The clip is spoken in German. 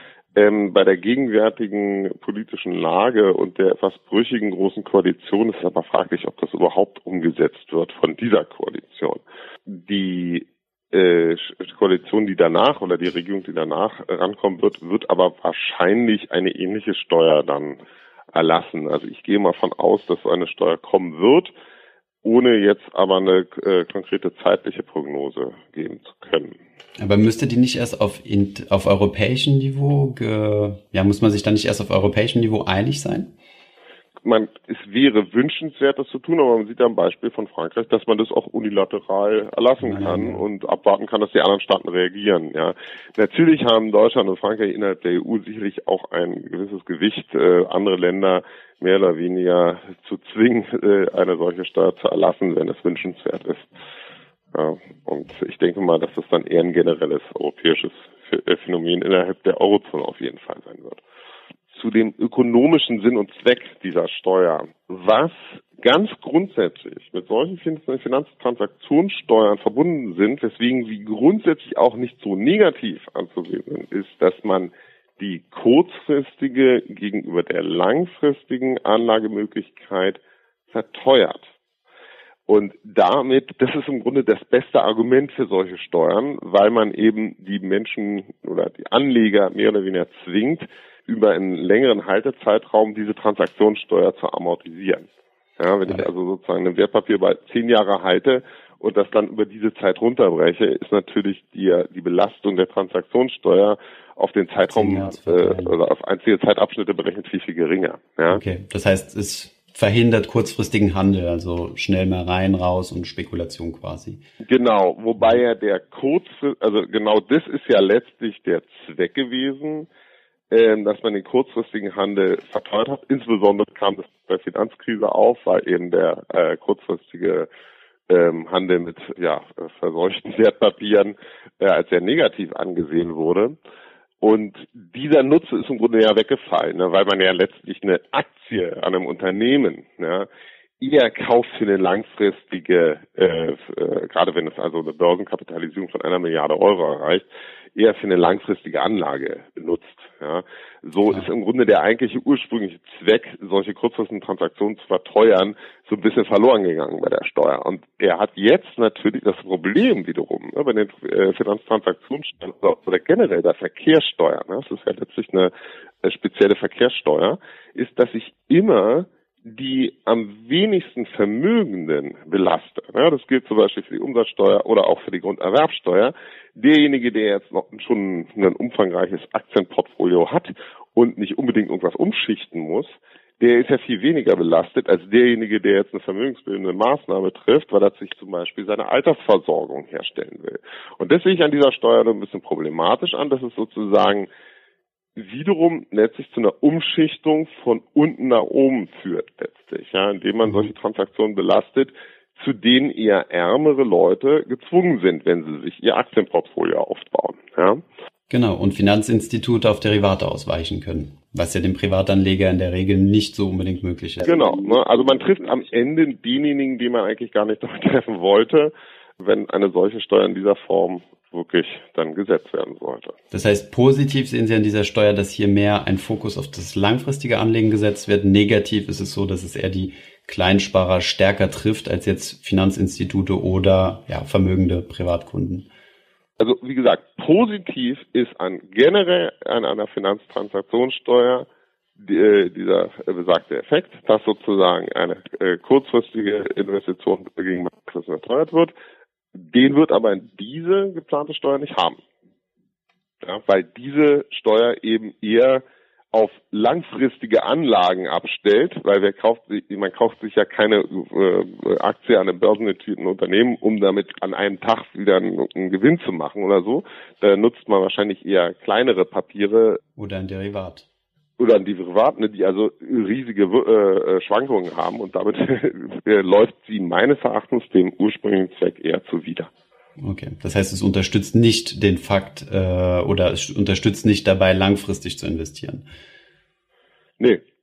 Ähm, bei der gegenwärtigen politischen Lage und der etwas brüchigen großen Koalition ist es aber fraglich, ob das überhaupt umgesetzt wird von dieser Koalition. Die äh, Koalition, die danach oder die Regierung, die danach rankommen wird, wird aber wahrscheinlich eine ähnliche Steuer dann erlassen. Also ich gehe mal von aus, dass so eine Steuer kommen wird ohne jetzt aber eine äh, konkrete zeitliche Prognose geben zu können. Aber müsste die nicht erst auf, auf europäischem Niveau, ja, muss man sich dann nicht erst auf europäischem Niveau einig sein? Man, es wäre wünschenswert, das zu tun, aber man sieht ja am Beispiel von Frankreich, dass man das auch unilateral erlassen kann und abwarten kann, dass die anderen Staaten reagieren. Ja, natürlich haben Deutschland und Frankreich innerhalb der EU sicherlich auch ein gewisses Gewicht, äh, andere Länder mehr oder weniger zu zwingen, äh, eine solche Steuer zu erlassen, wenn es wünschenswert ist. Ja, und ich denke mal, dass das dann eher ein generelles europäisches Phänomen innerhalb der Eurozone auf jeden Fall sein wird zu dem ökonomischen Sinn und Zweck dieser Steuer. Was ganz grundsätzlich mit solchen Finanztransaktionssteuern verbunden sind, weswegen sie grundsätzlich auch nicht so negativ anzusehen sind, ist, dass man die kurzfristige gegenüber der langfristigen Anlagemöglichkeit verteuert. Und damit, das ist im Grunde das beste Argument für solche Steuern, weil man eben die Menschen oder die Anleger mehr oder weniger zwingt, über einen längeren Haltezeitraum diese Transaktionssteuer zu amortisieren. Ja, wenn ich also sozusagen ein Wertpapier bei zehn Jahre halte und das dann über diese Zeit runterbreche, ist natürlich die, die Belastung der Transaktionssteuer auf den Zeitraum äh, oder auf einzige Zeitabschnitte berechnet viel, viel geringer. Ja? Okay, das heißt, es verhindert kurzfristigen Handel, also schnell mal rein, raus und Spekulation quasi. Genau, wobei ja der kurz, also genau das ist ja letztlich der Zweck gewesen, ähm, dass man den kurzfristigen Handel verteuert hat. Insbesondere kam das bei Finanzkrise auf, weil eben der äh, kurzfristige ähm, Handel mit ja, verseuchten Wertpapieren äh, als sehr negativ angesehen wurde. Und dieser Nutze ist im Grunde ja weggefallen, ne, weil man ja letztlich eine Aktie an einem Unternehmen ja, eher kauft für eine langfristige, äh, äh, gerade wenn es also eine Börsenkapitalisierung von einer Milliarde Euro erreicht, eher für eine langfristige Anlage benutzt. Ja. So ja. ist im Grunde der eigentliche ursprüngliche Zweck, solche kurzfristigen Transaktionen zu verteuern, so ein bisschen verloren gegangen bei der Steuer. Und er hat jetzt natürlich das Problem wiederum, ne, bei den äh, Finanztransaktionssteuern oder generell der Verkehrssteuer, ne, das ist ja letztlich eine, eine spezielle Verkehrssteuer, ist, dass ich immer die am wenigsten Vermögenden belaste. Ja, das gilt zum Beispiel für die Umsatzsteuer oder auch für die Grunderwerbsteuer. Derjenige, der jetzt noch schon ein umfangreiches Aktienportfolio hat und nicht unbedingt irgendwas umschichten muss, der ist ja viel weniger belastet als derjenige, der jetzt eine vermögensbildende Maßnahme trifft, weil er sich zum Beispiel seine Altersversorgung herstellen will. Und das sehe ich an dieser Steuer ein bisschen problematisch an, dass es sozusagen wiederum letztlich zu einer Umschichtung von unten nach oben führt letztlich, ja, indem man solche Transaktionen belastet, zu denen eher ärmere Leute gezwungen sind, wenn sie sich ihr Aktienportfolio aufbauen, ja. Genau, und Finanzinstitute auf Derivate ausweichen können, was ja dem Privatanleger in der Regel nicht so unbedingt möglich ist. Genau, ne? also man trifft am Ende denjenigen, die man eigentlich gar nicht treffen wollte, wenn eine solche Steuer in dieser Form wirklich dann gesetzt werden sollte. Das heißt, positiv sehen Sie an dieser Steuer, dass hier mehr ein Fokus auf das langfristige Anlegen gesetzt wird. Negativ ist es so, dass es eher die Kleinsparer stärker trifft als jetzt Finanzinstitute oder ja, vermögende Privatkunden? Also wie gesagt, positiv ist an generell an einer Finanztransaktionssteuer die, äh, dieser besagte Effekt, dass sozusagen eine äh, kurzfristige Investition gegen Marktplatz verteuert wird. Den wird aber diese geplante Steuer nicht haben. Ja, weil diese Steuer eben eher auf langfristige Anlagen abstellt, weil wer kauft sich, man kauft sich ja keine äh, Aktie an einem börsennotierten Unternehmen, um damit an einem Tag wieder einen, einen, Gewinn zu machen oder so. Da nutzt man wahrscheinlich eher kleinere Papiere. Oder ein Derivat. Oder ein Derivat, ne, die also riesige äh, äh Schwankungen haben und damit äh, läuft sie meines Erachtens dem ursprünglichen Zweck eher zuwider. Okay, das heißt, es unterstützt nicht den Fakt äh, oder es unterstützt nicht dabei, langfristig zu investieren. Nee,